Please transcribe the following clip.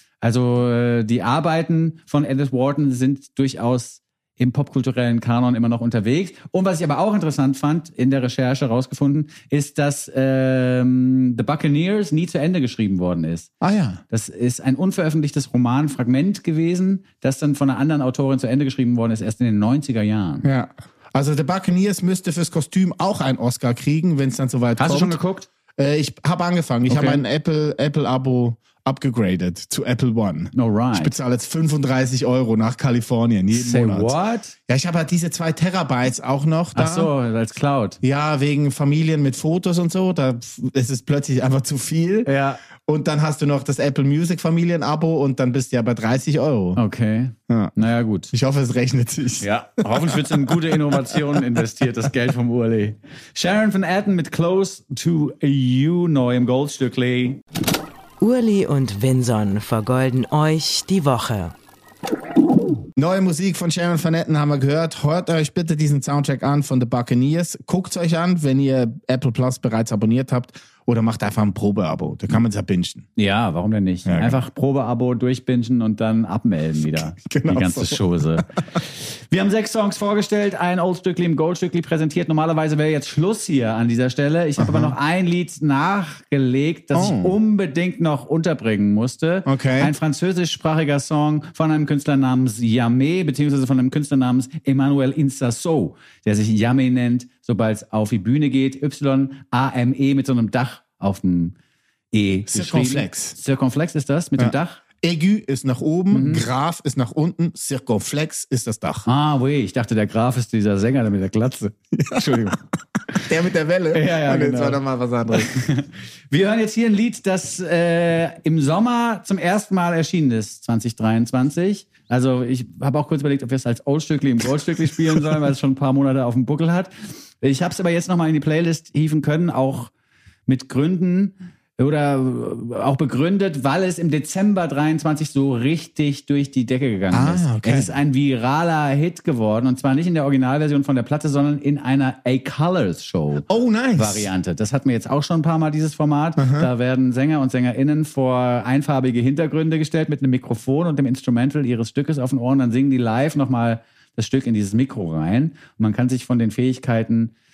Also äh, die Arbeiten von Edith Wharton sind durchaus im popkulturellen Kanon immer noch unterwegs. Und was ich aber auch interessant fand, in der Recherche rausgefunden, ist, dass ähm, The Buccaneers nie zu Ende geschrieben worden ist. Ah ja. Das ist ein unveröffentlichtes Romanfragment gewesen, das dann von einer anderen Autorin zu Ende geschrieben worden ist, erst in den 90er Jahren. Ja. Also The Buccaneers müsste fürs Kostüm auch einen Oscar kriegen, wenn es dann soweit Hast kommt. du schon geguckt? Äh, ich habe angefangen. Ich habe Okay. ein Apple Apple Abo abgegradet zu Apple One. Alright. Ich bezahle jetzt 35 Euro nach Kalifornien jeden Say Monat. what? Ja, ich habe halt diese zwei Terabytes auch noch da. Ach so, als Cloud. Ja, wegen Familien mit Fotos und so. Da ist es plötzlich einfach zu viel. Ja. Und dann hast du noch das Apple Music Familienabo und dann bist du ja bei 30 Euro. Okay. Ja. Naja, gut. Ich hoffe, es rechnet sich. Oh. Ja, hoffentlich wird in gute Innovationen investiert, das Geld vom Urli. Sharon Van Etten mit Close to You neu im Goldstückli. Urli und Vinson vergolden euch die Woche. Neue Musik von Sharon Van Etten haben wir gehört. Hört euch bitte diesen Soundtrack an von The Buccaneers. Guckt euch an, wenn ihr Apple Plus bereits abonniert habt. Oder macht einfach ein Probeabo. Da kann man es ja bingen. Ja, warum denn nicht? genau. Einfach Probeabo durchbingen und dann abmelden wieder. Genau die ganze so. Chose. Wir haben sechs Songs vorgestellt, ein Oldstückli im Goldstückli präsentiert. Normalerweise wäre jetzt Schluss hier an dieser Stelle. Ich habe aber noch ein Lied nachgelegt, das ich Oh. unbedingt noch unterbringen musste. Okay. Ein französischsprachiger Song von einem Künstler namens Yamé, beziehungsweise von einem Künstler namens Emmanuel Insasso, der sich Yamé nennt, sobald es auf die Bühne geht. Y-A-M-E E mit so einem Dach auf dem E. Circumflex. geschrieben. Circumflex ist das, mit dem Dach? Aigu ist nach oben, Graf ist nach unten, Circumflex ist das Dach. Mhm. Ah, weh, ich dachte, der Graf ist dieser Sänger da mit der Glatze. Entschuldigung. Der mit der Welle. Ja, ja, Und jetzt genau. war doch mal was anderes. Wir hören jetzt hier ein Lied, das äh, im Sommer zum ersten Mal erschienen ist, 2023. Also ich habe auch kurz überlegt, ob wir es als Oldstückli im Goldstückli spielen sollen, weil es schon ein paar Monate auf dem Buckel hat. Ich habe es aber jetzt nochmal in die Playlist hieven können, auch mit Gründen oder auch begründet, weil es im Dezember 23 so richtig durch die Decke gegangen Ah, ist. okay. Es ist ein viraler Hit geworden und zwar nicht in der Originalversion von der Platte, sondern in einer A Colors Show. Oh, nice. Variante. Das hatten wir jetzt auch schon ein paar Mal, dieses Format. Da werden Sänger und SängerInnen vor einfarbige Hintergründe gestellt mit einem Mikrofon und dem Instrumental ihres Stückes auf den Ohren. Dann singen die live nochmal das Stück in dieses Mikro rein. Und man kann sich von den Fähigkeiten,